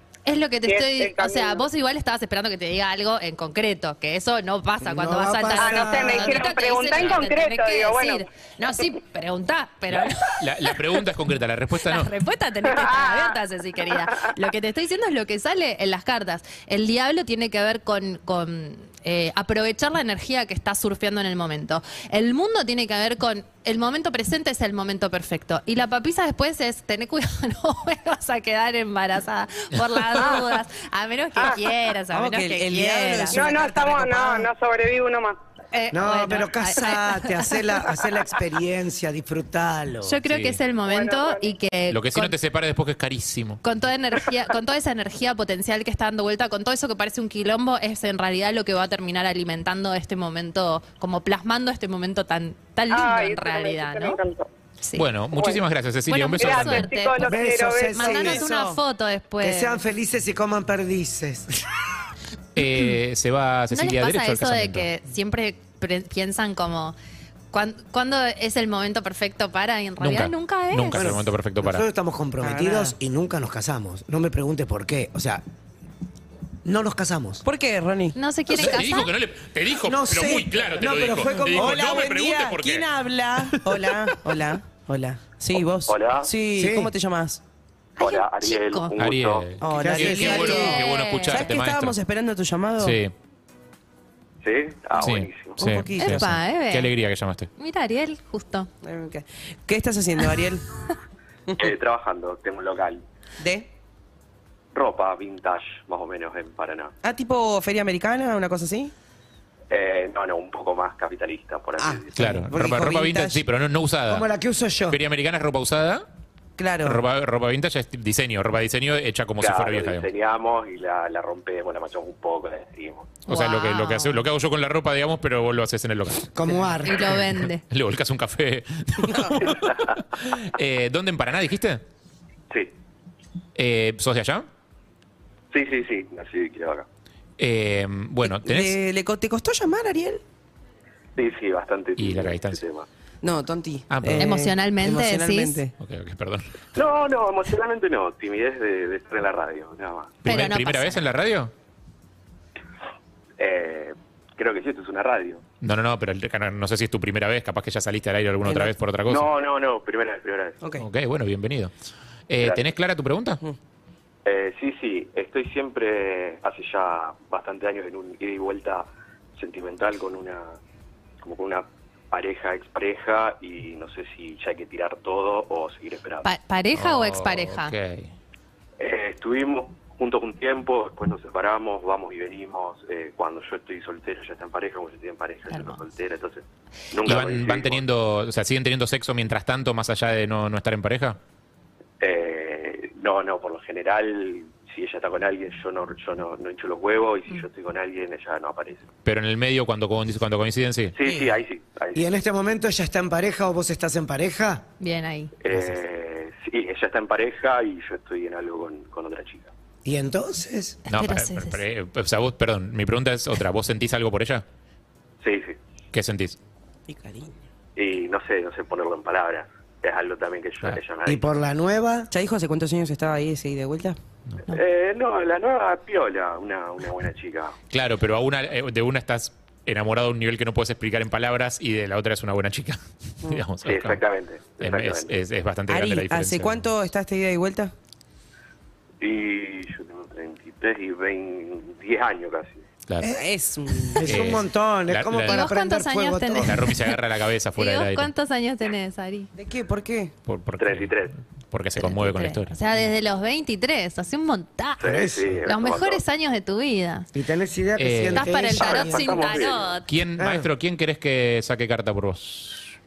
Es lo que te Que es estoy. el O sea, camino. vos igual estabas esperando que te diga algo en concreto, que eso no pasa cuando No vas va a al pasar. tarot. Ah, no sé, me Ahorita dijeron, te "Preguntá en lo que concreto", tenés que digo, bueno. decir. No, sí, preguntá, pero. La, la- la pregunta es concreta, la respuesta Las no. respuestas tenés que estar abiertas, Ceci, querida. Lo que te estoy diciendo es lo que sale en las cartas. El diablo tiene que ver con, con, eh, aprovechar la energía que está surfeando en el momento. El mundo tiene que ver con el momento presente es el momento perfecto. Y la papisa después es tener cuidado, no vas a quedar embarazada por las dudas, a menos que quieras, a Vamos, menos que, que el- el diablo quieras. Es No, una no, carta estamos, no, recopada. no sobrevivo uno más. Eh, No, bueno, pero ay, casate, hacé la, hacé la experiencia, disfrutalo. ay, Yo creo Sí. que es el momento Bueno, bueno. y que... Lo que si con- no te separa después que es carísimo. con toda energía, con toda esa energía potencial que está dando vuelta, con todo eso que parece un quilombo, es en realidad lo que va a terminar alimentando este momento, como plasmando este momento tan, tan lindo Ay, en eso que me realidad, dijiste me ¿no? encantó. Sí. Bueno, muchísimas gracias, Cecilia. Bueno, un beso gracias. grande. Gracias, suerte. chicos, los Besos, quiero. Ceci. besos. Mandanos Eso. una foto después. Que sean felices y coman perdices. Eh, se va ¿No Cecilia les pasa derecho al eso de casamiento. que siempre pre- piensan como ¿cuán- ¿cuándo, es el momento perfecto para? Y en realidad nunca, es. Nunca es el momento perfecto para. Nosotros estamos comprometidos Para nada. y nunca nos casamos. No me preguntes por qué. O sea, no nos casamos. ¿Por qué, Ronnie? No se quieren Te dijo casar. que no le. Te dijo, No pero sé. muy claro te No, lo pero dijo. fue como, Te dijo, "Hola, no me buen preguntes Día, por qué. ¿Quién habla? Hola, hola, hola. Sí, vos. Hola. Sí, Sí. ¿cómo te llamas? Ay, Hola, un Ariel. chico. Un gusto. Ariel. Hola, qué, Ariel. qué bueno, qué bueno ¿Sabes que escucharte, estábamos maestro. esperando tu llamado? Sí, ¿Sí? Ah, sí, buenísimo. sí, poquito. sí, Epa, sí. Eve. Qué alegría que llamaste. Mira, Ariel, justo. Eh, ok. ¿Qué estás haciendo, Ariel? Eh, trabajando, tengo un local. ¿De? Ropa vintage, más o menos, en Paraná. Ah, tipo feria americana, una cosa así. Eh, no, no, un poco más capitalista, por así Ah, decirlo. Claro, Porque ropa, dijo ropa vintage, vintage. sí, pero no, no usada. Como la que uso yo. Feria americana es ropa usada. Claro. Ropa, ropa vintage es diseño, ropa diseño hecha como si Claro, fuera vieja. digamos. diseñamos y la, la rompemos, la machamos un poco, la decidimos. O sea, lo que, lo, que Wow. hace- lo que hago yo con la ropa, digamos, pero vos lo haces en el local. Como ar. Y lo vende. Le volcás un café. Eh, ¿Dónde en Paraná dijiste? Sí, Eh, ¿Sos de allá? sí, sí, sí, así que acá. Eh, bueno, tenés. ¿Le, le co- ¿Te costó llamar, Ariel? Sí, sí, bastante. Y la este distancia. tema. No, tonti. Eh, Ah, perdón. Emocionalmente, decís. emocionalmente. Ok, ok, perdón. No, no, emocionalmente no, timidez de, de estar en la radio, nada más. Pero ¿Primer- no ¿Primera pasa vez en la radio? Eh, creo que sí, esto es una radio. No, no, no, pero el- no sé si es tu primera vez, capaz que ya saliste al aire alguna otra Eh, Mira. vez por otra cosa. No, no, no, primera vez, primera vez. Ok. Ok, bueno, bienvenido. Eh, Gracias. ¿Tenés clara tu pregunta? Eh, sí, sí, estoy siempre, hace ya bastante años, en un ida y vuelta sentimental con una, como con una pareja, expareja, y no sé si ya hay que tirar todo o seguir esperando. Pa- ¿Pareja Oh, o expareja? Ok. Eh, estuvimos juntos un tiempo, después nos separamos, vamos y venimos. eh, cuando yo estoy soltero, ya está en pareja, cuando yo estoy en pareja, ya está Hermoso. soltera, entonces ¿Y nunca... van, coincidimos. van teniendo, o sea, siguen teniendo sexo mientras tanto, más allá de no, no estar en pareja? Eh, no, no, por lo general, si ella está con alguien, yo no yo no, no hincho los huevos, Mm. y si yo estoy con alguien, ella no aparece. Pero en el medio, cuando, coin- cuando coinciden, sí. Sí, sí, ahí sí. Ahí ¿Y sí. en este momento ella está en pareja o vos estás en pareja? Bien ahí. Eh, sí, ella está en pareja y yo estoy en algo con, con otra chica. ¿Y entonces? No, Espera, para- sí, sí, para- eh, o sea, vos, perdón, mi pregunta es otra. ¿Vos sentís algo por ella? Sí, sí. ¿Qué sentís? Y cariño. Y no sé, no sé ponerlo en palabras. Es algo también que yo, Claro. ella me ha ¿Y dicho. por la nueva? ¿Ya dijo hace cuántos años estaba ahí ese ida y de vuelta? Eh, no, la nueva Piola, una, una buena chica. Claro, pero a una, eh, de una estás enamorado a un nivel que no puedes explicar en palabras y de la otra es una buena chica. digamos, Sí, exactamente. Es, es- exactamente. es- es bastante grande Ari, la diferencia. ¿hace cuánto está este ida y vuelta? Y yo tengo 33 y 20, 10 años casi. Claro. Es un... Es Eh, un montón, es la- como la- para ¿Y vos cuántos prender fuego años tenés? La todo. Rumi se agarra la cabeza fuera ¿Y del vos aire. cuántos años tenés, Ari? ¿De qué? ¿Por qué? Por, porque, 33. Porque se conmueve Pues con la 33. historia. O sea, desde los 23, hace un montón. Sí, sí, es los un mejores montón. años de tu vida. ¿Y tenés idea que Eh, si el Estás para el ella- tarot Ahora sin pasamos bien. tarot. ¿Quién, maestro, quién querés que saque carta por vos?